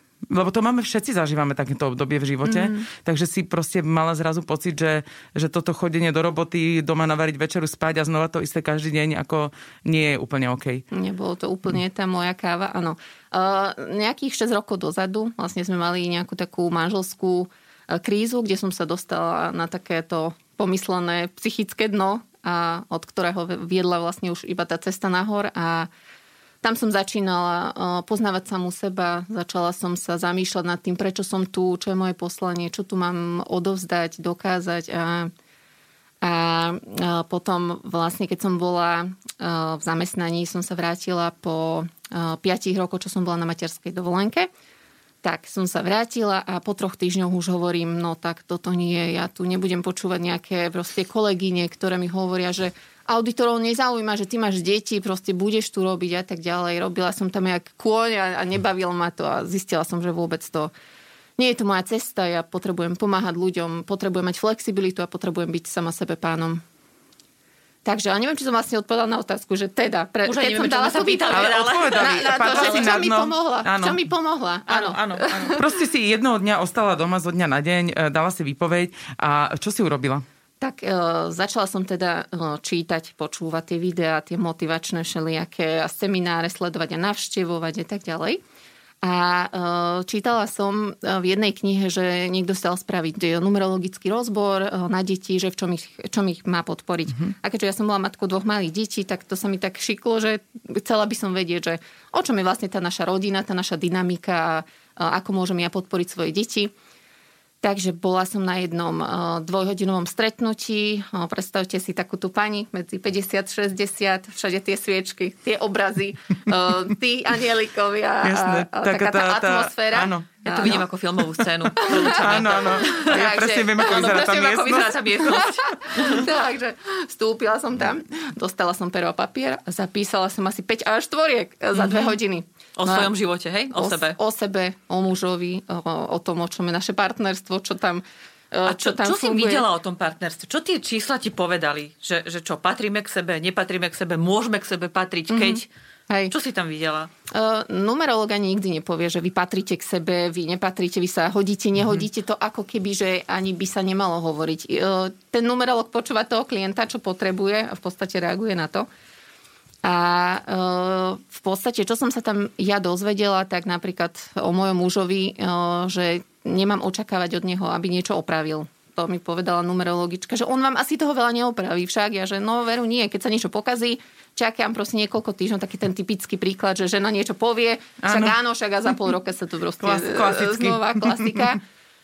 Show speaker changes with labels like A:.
A: Lebo to máme, všetci zažívame takéto obdobie v živote, mm. takže si proste mala zrazu pocit, že, že toto chodenie do roboty, doma navariť večeru, spať a znova to isté každý deň, ako nie je úplne OK.
B: Nebolo to úplne tá moja káva, áno. Uh, nejakých 6 rokov dozadu vlastne sme mali nejakú takú manželskú krízu, kde som sa dostala na takéto pomyslené psychické dno, a od ktorého viedla vlastne už iba tá cesta nahor a tam som začínala poznávať samú seba, začala som sa zamýšľať nad tým, prečo som tu, čo je moje poslanie, čo tu mám odovzdať, dokázať a, a potom vlastne, keď som bola v zamestnaní, som sa vrátila po 5 rokoch, čo som bola na materskej dovolenke tak som sa vrátila a po troch týždňoch už hovorím, no tak toto nie, ja tu nebudem počúvať nejaké proste kolegyne, ktoré mi hovoria, že auditorov nezaujíma, že ty máš deti, proste budeš tu robiť a tak ďalej. Robila som tam jak kôň a, a nebavil ma to a zistila som, že vôbec to nie je to moja cesta, ja potrebujem pomáhať ľuďom, potrebujem mať flexibilitu a potrebujem byť sama sebe pánom. Takže, ja neviem, či som vlastne odpovedala na otázku, že teda, pre,
C: Už keď neviem, som dala
B: sa pýtať, ale
A: odpovedali.
B: Na, na to, že čo mi pomohla. Áno. Čo mi pomohla.
A: Áno, áno, áno. Proste si jednoho dňa ostala doma zo dňa na deň, e, dala si výpoveď a čo si urobila?
B: Tak e, začala som teda e, čítať, počúvať tie videá, tie motivačné všelijaké a semináre sledovať a navštevovať a tak ďalej. A uh, čítala som v jednej knihe, že niekto chcel spraviť numerologický rozbor na deti, že v čom ich, čom ich má podporiť. Mm-hmm. A keďže ja som bola matkou dvoch malých detí, tak to sa mi tak šiklo, že chcela by som vedieť, že o čom je vlastne tá naša rodina, tá naša dynamika a ako môžem ja podporiť svoje deti. Takže bola som na jednom uh, dvojhodinovom stretnutí. Uh, predstavte si takú tú pani medzi 50-60, všade tie sviečky, tie obrazy, uh, tí anielikovia
A: Jasné,
B: a, a taká tá, tá atmosféra.
A: Áno.
C: Ja to vidím ako filmovú scénu.
A: áno, áno. Ja presne viem, ako vyzerá tá miestnosť.
C: tá miestnosť.
B: Takže vstúpila som tam, dostala som pero a papier a zapísala som asi 5 až 4 za dve hodiny.
C: O no, svojom živote, hej? O, o sebe.
B: O sebe, o mužovi, o, o tom, o čom je naše partnerstvo, čo tam
C: a čo, čo, tam čo si videla o tom partnerstve? Čo tie čísla ti povedali? Že, že čo, patríme k sebe, nepatríme k sebe, môžeme k sebe patriť, keď... Mm-hmm. Hej. Čo si tam videla?
B: Uh, numerológ ani nikdy nepovie, že vy patríte k sebe, vy nepatríte, vy sa hodíte, nehodíte mm-hmm. to ako keby, že ani by sa nemalo hovoriť. Uh, ten numerológ počúva toho klienta, čo potrebuje a v podstate reaguje na to. A e, v podstate, čo som sa tam ja dozvedela, tak napríklad o mojom mužovi, e, že nemám očakávať od neho, aby niečo opravil. To mi povedala numerologička, že on vám asi toho veľa neopraví však. Ja, že no veru nie, keď sa niečo pokazí, čakám proste niekoľko týždňov, taký ten typický príklad, že žena niečo povie, však áno, áno však a za pol roka sa to proste Klas, znova klasika.